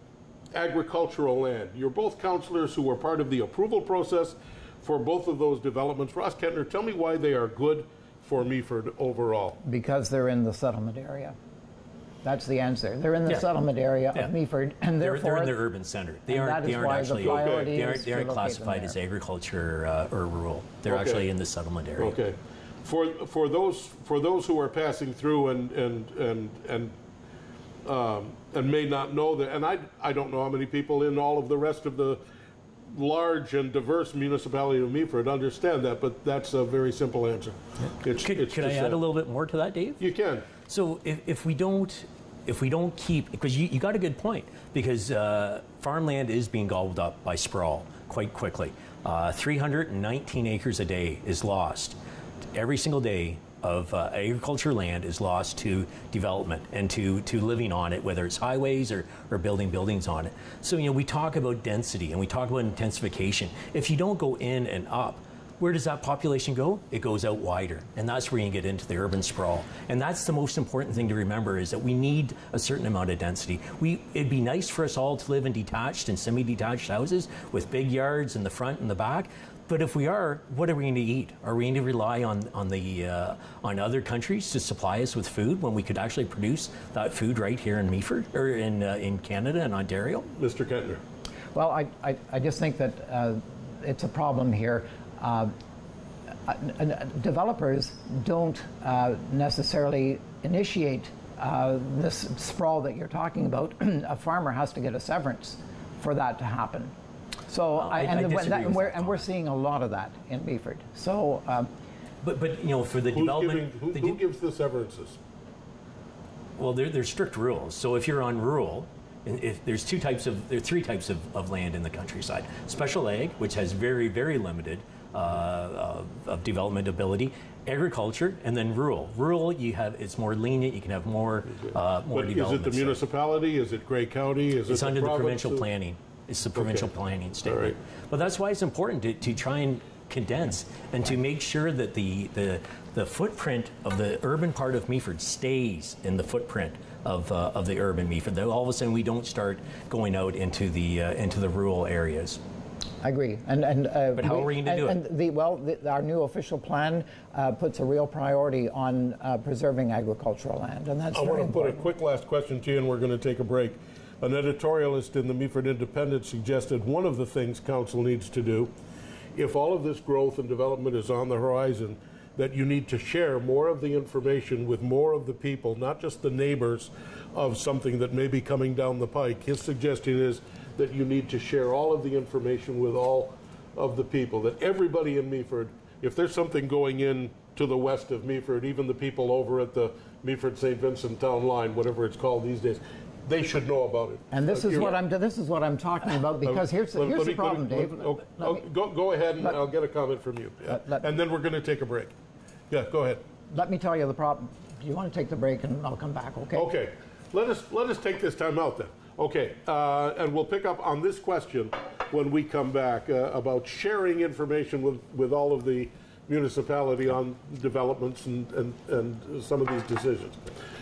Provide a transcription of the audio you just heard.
agricultural land. You're both councillors who were part of the approval process for both of those developments. Ross Kentner, tell me why they are good for Meaford overall. Because they're in the settlement area. That's the answer. They're in the Yeah. settlement area Yeah. of Meaford, and They're, therefore they're in the urban center. They aren't. that They aren't why the actually. priority They aren't. is They aren't classified as agriculture uh, or rural. They're Okay. actually in the settlement area. Okay. For, for those for those who are passing through and and and and um, and may not know that, and I I don't know how many people in all of the rest of the large and diverse municipality of Meaford understand that, but that's a very simple answer. It's, Could, it's could I add that. a little bit more to that, Dave? You can. So if, if we don't if we don't keep because you, you got a good point because uh, farmland is being gobbled up by sprawl quite quickly. Uh, 319 acres a day is lost every single day of uh, agriculture land is lost to development and to, to living on it, whether it's highways or, or building buildings on it. So, you know, we talk about density and we talk about intensification. If you don't go in and up, where does that population go? It goes out wider, and that's where you get into the urban sprawl. And that's the most important thing to remember is that we need a certain amount of density. We, it'd be nice for us all to live in detached and semi-detached houses with big yards in the front and the back. But if we are, what are we going to eat? Are we going to rely on on the uh, on other countries to supply us with food when we could actually produce that food right here in Meaford or in uh, in Canada and Ontario? Mr. Kentner. Well, I, I, I just think that uh, it's a problem here. Uh, uh, uh, developers don't uh, necessarily initiate uh, this sprawl that you're talking about. a farmer has to get a severance for that to happen. So, Well, I- and, I when disagree that, and, we're, and we're seeing a lot of that in Meaford. So, um, But but you know for the Who's development, giving, who, the who de- gives the severances? well, there, there's strict rules. So if you're on rural, if there's two types of there are three types of, of land in the countryside: special ag, which has very very limited uh, of, of development ability, agriculture, and then rural. Rural, you have it's more lenient. You can have more uh, more But is it the municipality? Is it Grey County? Is It's it under the province? provincial planning. It's the provincial Okay. planning statement. right. But that's why it's important to, to try and condense and to make sure that the, the, the footprint of the urban part of Meaford stays in the footprint of, uh, of the urban Meaford. That all of a sudden we don't start going out into the, uh, into the rural areas. I agree. And, and, uh, But how are we gonna and- do it? And the, well, the, our new official plan uh, puts a real priority on uh, preserving agricultural land, and that's I want to put a quick last question to you, and we're going to take a break. An editorialist in the Meaford Independent suggested one of the things council needs to do, if all of this growth and development is on the horizon, that you need to share more of the information with more of the people, not just the neighbors of something that may be coming down the pike. His suggestion is that you need to share all of the information with all of the people, that everybody in Meaford, if there's something going in to the west of Meaford, even the people over at the Meaford St. Vincent Town Line, whatever it's called these days, they should know about it. And this Uh, is what I'm. This is what I'm talking about because here's the, let- here's let the me- problem, me- Dave. let- oh, oh, me- go, go ahead and let- I'll get a comment from you. Yeah. Let- let- and then we're going to take a break. Yeah, go ahead. Let me tell you the problem. Do you want to take the break and I'll come back? Okay. Okay, let us let us take this time out then. Okay, uh, and we'll pick up on this question when we come back uh, about sharing information with, with all of the municipality on developments and, and, and some of these decisions.